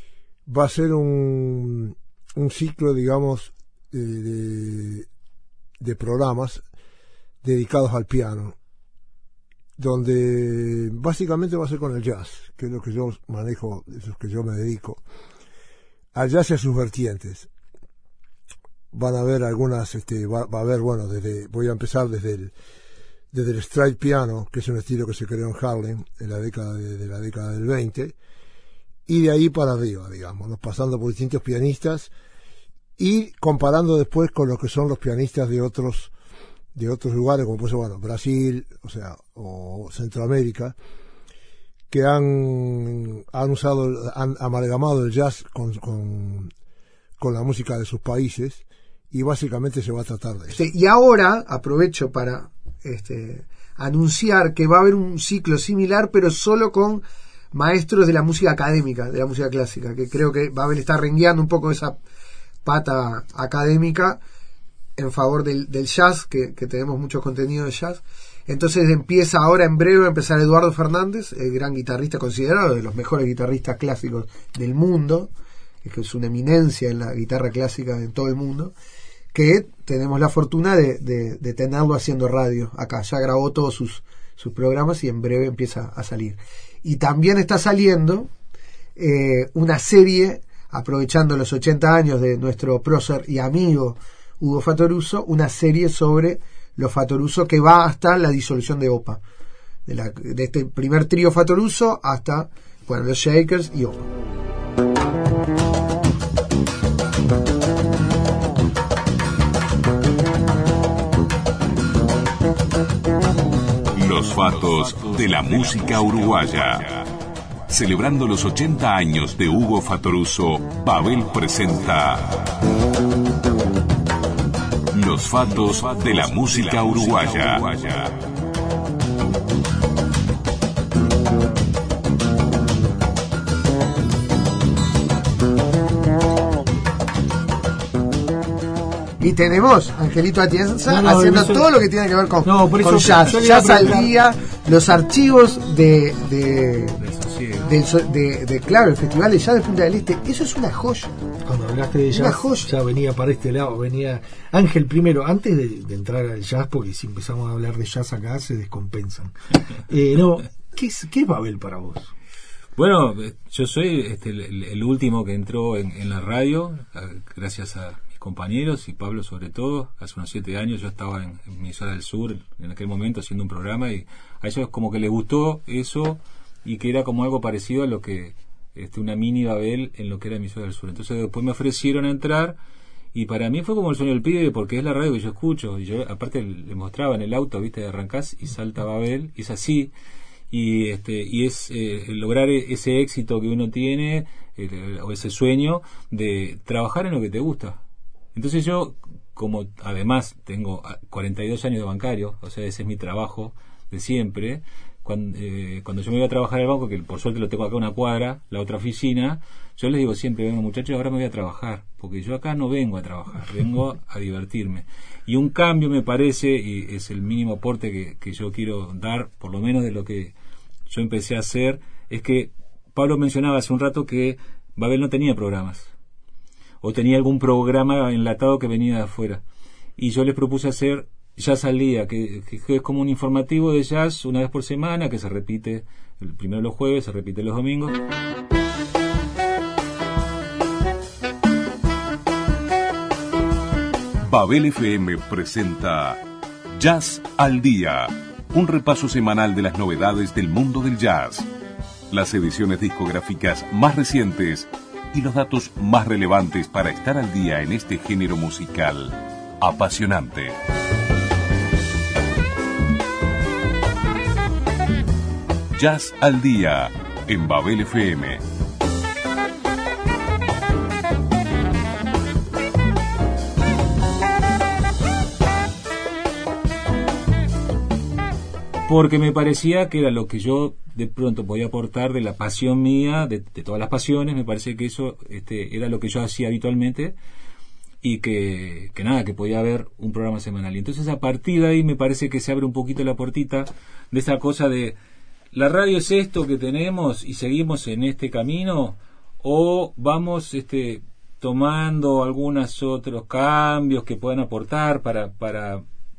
va a ser un, un ciclo, digamos, de, de, de programas dedicados al piano, donde básicamente va a ser con el jazz, que es lo que yo manejo, es que yo me dedico, al jazz y a sus vertientes. Van a haber algunas, este, va, va a haber, bueno, desde, voy a empezar desde el, desde el stride piano, que es un estilo que se creó en Harlem en la década de, la década del 20, y de ahí para arriba, digamos, pasando por distintos pianistas y comparando después con lo que son los pianistas de otros de otros lugares como puede ser bueno Brasil o sea o Centroamérica que han han usado han amalgamado el jazz con, con, con la música de sus países y básicamente se va a tratar de eso. Este, y ahora aprovecho para este, anunciar que va a haber un ciclo similar, pero solo con maestros de la música académica, de la música clásica, que creo que Babel está rengueando un poco esa pata académica en favor del, jazz, que, que, tenemos mucho contenido de jazz. Entonces empieza ahora en breve a empezar Eduardo Fernández, el gran guitarrista considerado de los mejores guitarristas clásicos del mundo, que es una eminencia en la guitarra clásica en todo el mundo, que tenemos la fortuna de, tenerlo haciendo radio acá. Ya grabó todos sus, programas y en breve empieza a salir. Y también está saliendo eh, una serie, aprovechando los 80 años de nuestro prócer y amigo Hugo Fatoruso, una serie sobre los Fatoruso que va hasta la disolución de OPA. De, de este primer trío Fatoruso hasta bueno, los Shakers y OPA. Fatos de la música uruguaya. Celebrando los 80 años de Hugo Fatoruso, Babel presenta Los fatos de la música uruguaya. Y tenemos Angelito Atienza No, no, haciendo eso- todo lo que tiene que ver con, No, por con eso jazz. Jazz al preguntar- día, los archivos de, de, del so- de, de, claro, el Festival de Jazz de Punta del Este. Eso es una joya. Cuando hablaste de Una jazz, joya. ya venía para este lado, venía Ángel primero, antes de, de entrar al jazz, porque si empezamos a hablar de jazz acá se descompensan. Eh, no, ¿qué es, ¿qué es Babel para vos? Bueno, eh, yo soy este, el, el último que entró en, en la radio, eh, gracias a compañeros y Pablo sobre todo. Hace unos siete años yo estaba en, en del Sur, en aquel momento haciendo un programa y a ellos como que les gustó eso y que era como algo parecido a lo que este, una mini Babel en lo que era Minnesota del Sur. Entonces después me ofrecieron a entrar y para mí fue como el sueño del pibe porque es la radio que yo escucho y yo aparte le mostraba en el auto, viste, arrancás y salta Babel, y es así y este y es eh, lograr e- ese éxito que uno tiene eh, o ese sueño de trabajar en lo que te gusta entonces yo como además tengo ah, 42 años de bancario o sea ese es mi trabajo de siempre cuando, cuando yo me iba a trabajar al banco que por suerte lo tengo acá una cuadra la otra oficina yo les digo siempre venga muchachos ahora me voy a trabajar porque yo acá no vengo a trabajar vengo a divertirme. Y un cambio me parece y es el mínimo aporte que, que yo quiero dar por lo menos de lo que yo empecé a hacer es que Pablo mencionaba hace un rato que Babel no tenía programas o tenía algún programa enlatado que venía de afuera. Y yo les propuse hacer Jazz al día que, que- es como un informativo de jazz una vez por semana que se repite el primero los jueves se repite los domingos. Babel FM presenta Jazz al Día, un repaso semanal de las novedades del mundo del jazz, las ediciones discográficas más recientes y los datos más relevantes para estar al día en este género musical apasionante. Jazz al Día en Babel FM. Porque me parecía que era lo que yo de pronto podía aportar de la pasión mía, de, de todas las pasiones, me parece que eso este, era lo que yo hacía habitualmente y que, nada, que podía haber un programa semanal. Y entonces a partir de ahí me parece que se abre un poquito la puertita de esa cosa de la radio es esto que tenemos y seguimos en este camino o vamos este tomando algunos otros cambios que puedan aportar para, para